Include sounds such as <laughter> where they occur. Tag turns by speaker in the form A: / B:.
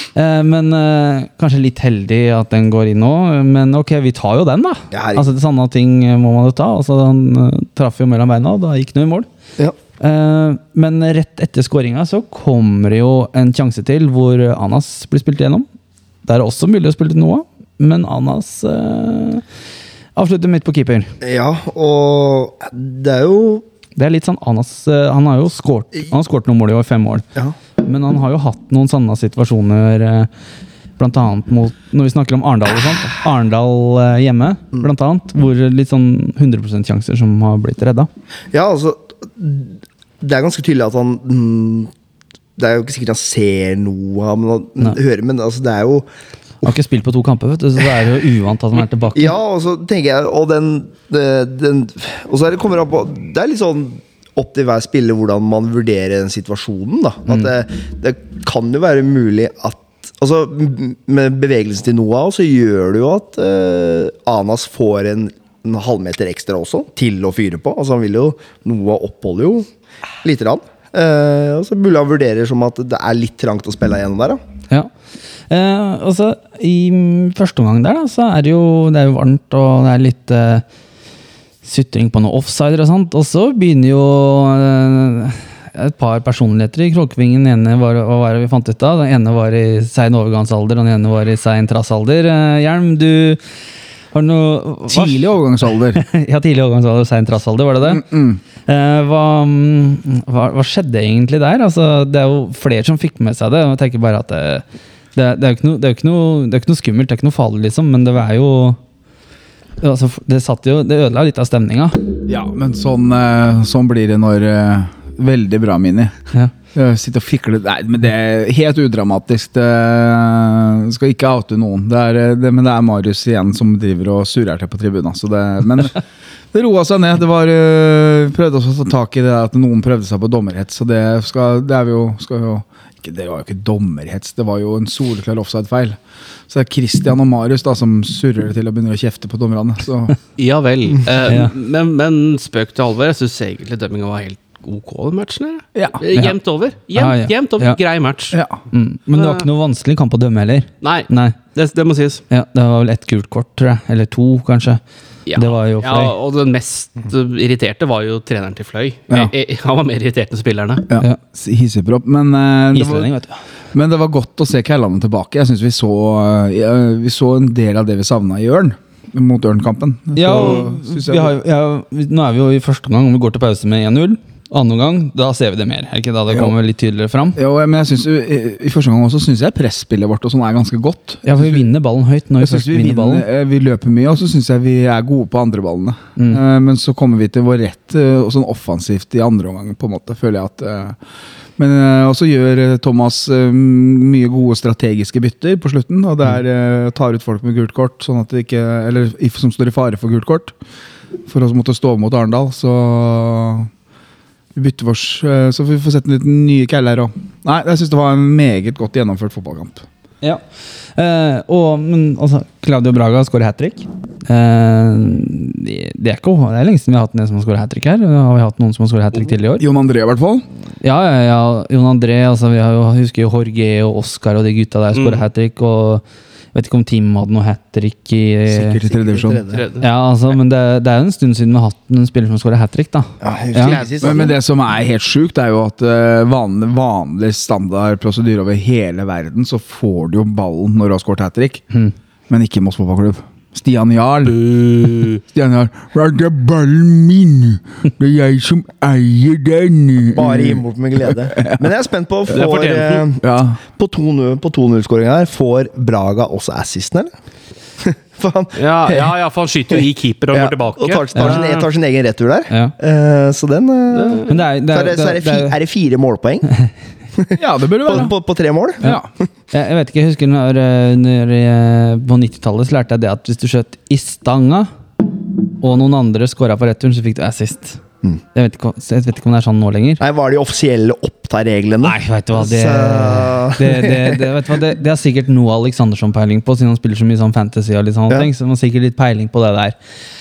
A: Eh, men eh, kanskje litt heldig at den går inn nå. Men ok, vi tar jo den, da.
B: Ja,
A: altså, det Sånne ting må man jo ta. Altså, han traff jo mellom beina, og da gikk jo i mål.
B: Ja.
A: Men rett etter skåringa så kommer det jo en sjanse til hvor Anas blir spilt igjennom. Det er også mulig å spille Noah, men Anas avslutter midt på keeper.
B: ja, og det er jo
A: Det er litt sånn Anas eh, Han har jo skåret Han har skåret noen mål i år, fem mål.
B: Ja.
A: Men han har jo hatt noen sånne situasjoner, eh, blant annet mot Når vi snakker om Arendal og sånt. Arendal eh, hjemme, blant annet. Hvor litt sånn 100 %-sjanser som har blitt redda.
B: Ja, altså Det er ganske tydelig at han mm, Det er jo ikke sikkert han ser noe men, han hører, men altså, det er jo
A: Han har ikke spilt på to kamper, vet du, så det er jo uvant at han er tilbake.
B: Ja, og så tenker jeg Og den, den Og så er det kommer an på Det er litt sånn opp til hver spiller hvordan man vurderer den situasjonen. da At det, det kan jo være mulig at Altså Med bevegelsen til Noah så gjør det jo at uh, Anas får en, en halvmeter ekstra også, til å fyre på. Altså Han vil jo Noah oppholder jo lite grann. Uh, og så mulig han vurderer som at det er litt trangt å spille igjennom der. da
A: Ja. Eh, og så I første omgang der, da, så er det jo, det er jo varmt, og det er litt eh, sutring på noe offsider og sånt. Og så begynner jo eh, et par personligheter i Kråkevingen. Den ene var, hva var det vi fant ut av? Den ene var i sein overgangsalder, og den ene var i sein trassalder. Eh, Hjelm, du noe
C: Tidlig overgangsalder. <laughs>
A: ja, tidlig overgangsalder og sein trassalder, var det det? Eh, hva, mm, hva, hva skjedde egentlig der? Altså, det er jo flere som fikk med seg det. Jeg tenker bare at det, det, det, er jo det, er jo ikke noe, det er ikke noe skummelt, det er ikke noe farlig, liksom, men det er jo altså, Det jo, det ødela litt av stemninga.
C: Ja, men sånn, eh, sånn blir det når eh, Veldig bra, Mini.
A: Ja.
C: Eh, Sitte og fikle Nei, men det er helt udramatisk. Det skal ikke oute noen. Det er, eh, det, men det er Marius igjen som driver og surrer til på tribunen. Så det, men <laughs> det roa seg ned. Det var vi Prøvde også å ta tak i det at noen prøvde seg på dommerhets. Så det, skal, det er vi jo, skal jo ikke, Det var jo ikke dommerhets, det var jo en soleklar offside-feil. Så det er Christian og Marius da som surrer det til og begynner å kjefte på dommerne. Så <laughs>
D: Ja vel. <laughs> Eh, men, men spøk til alvor, jeg syns egentlig dømminga var helt ok, den matchen. her.
C: Ja.
D: Eh, Jevnt over. Jevnt,
A: Ja,
D: over.
A: Ja.
D: Grei match.
C: ja.
A: Mm. Men det var ikke noe vanskelig kamp å dømme heller.
D: Nei,
A: Nei.
D: det, det må sies.
A: Ja, det var vel ett gult kort, tror jeg. Eller to, kanskje.
D: Ja.
A: Det var jo
D: ja,
A: fløy.
D: og den mest eh, irriterte var jo treneren til Fløy.
C: Ja.
D: Eh, eh, Han var mer irritert enn spillerne.
C: ja.
A: Ja.
C: Hissigpropp. Men, uh, det var- men det var godt å se Kællandet tilbake. Jeg synes vi så, eh, vi så en del av det vi savna i Ørn. Mot Ørn-kampen.
A: Ja, har, ja, nå er vi jo i første omgang, om vi går til pause med 1-0. Andre omgang, da ser vi det mer. Er ikke da det
C: Jo.
A: kommer litt tydeligere fram?
C: Jo, men jeg synes, jo, i, I første gang også syns jeg presspillet vårt og sånn er ganske godt.
A: Ja, for vi vinner ballen høyt når vi først
C: vi,
A: vinner ballen.
C: vinner, ballen. vi løper mye, og så syns jeg vi er gode på andre ballene.
A: Mm.
C: Uh, Men så kommer vi til vår rett uh, og sånn offensivt i andre omgang, på en måte, føler jeg at uh, Men eh, også gjør eh, Thomas eh, mye gode strategiske bytter på slutten. Og det er eh, tar ut folk med gult kort, sånn at det ikke Eller som står i fare for gult kort. For å måtte stå mot Arendal, så oss, eh, så vi får sett en liten nye keller òg. Nei, jeg syns det var en meget godt gjennomført fotballkamp.
A: Ja. Eh, og men, altså, Claudio Braga skårer hat trick. Eh, det, det, er ikke, det er lenge siden vi har hatt en som har skåret hat trick her. Har vi hatt noen som har skåret hat trick til i år?
C: Jon André, i hvert fall.
A: Ja, ja, ja. Jon André, altså, vi har jo, husker jo Jorge og Oscar og de gutta der skårer hat trick. Og vet ikke om teamet hadde noe hat trick i
C: Sikkert i tredje divisjon.
A: Ja, altså, men det, det er jo en stund siden vi har hatt en spiller som skårer hat trick, da.
B: Ja,
A: Ja.
C: Men, men det som er helt sjukt, er jo at eh, vanlig, vanlig standard prosedyre over hele verden, så får du jo ballen når du har skåret hat trick, men ikke Moss fotballklubb. Stian Jarl. Stian Jarl. Det er ballen min! Det er jeg som eier den!
B: Bare gi bort med glede. Men jeg er spent på <laughs>
D: er
B: får, eh,
C: Ja.
B: På 2-0-skåringa her, får Braga også assisten, eller? <laughs> <laughs> For han
D: Ja, ja, ja, for han skyter jo i keeper og
B: ja,
D: går tilbake.
B: og tar, tar, sin, tar sin egen retur der. Eh, så den eh,
A: det er, det
B: så
A: er,
B: det, så er det,
A: det
B: fi,
A: er,
B: det fire målpoeng <laughs>
C: Ja, det burde være.
B: på, på, på tre mål?
C: Ja.
A: jeg, jeg vet ikke, jeg husker når, eh, når jeg, På 90-tallet så lærte jeg det at hvis du skjøt i stanga, og noen andre scora på returen, så fikk du assist.
B: Mm.
A: Jeg, vet ikke, jeg vet ikke om det er sånn nå lenger.
B: Nei, Var de offisielle Oppta-reglene?
A: Nei, vet du hva, det, det, det, vet du hva, det, det har sikkert noe Aleksandersson peiling på, siden han spiller så mye sånn fantasy. og litt sånne
B: Ja.
A: ting, Så han har sikkert litt peiling på det der.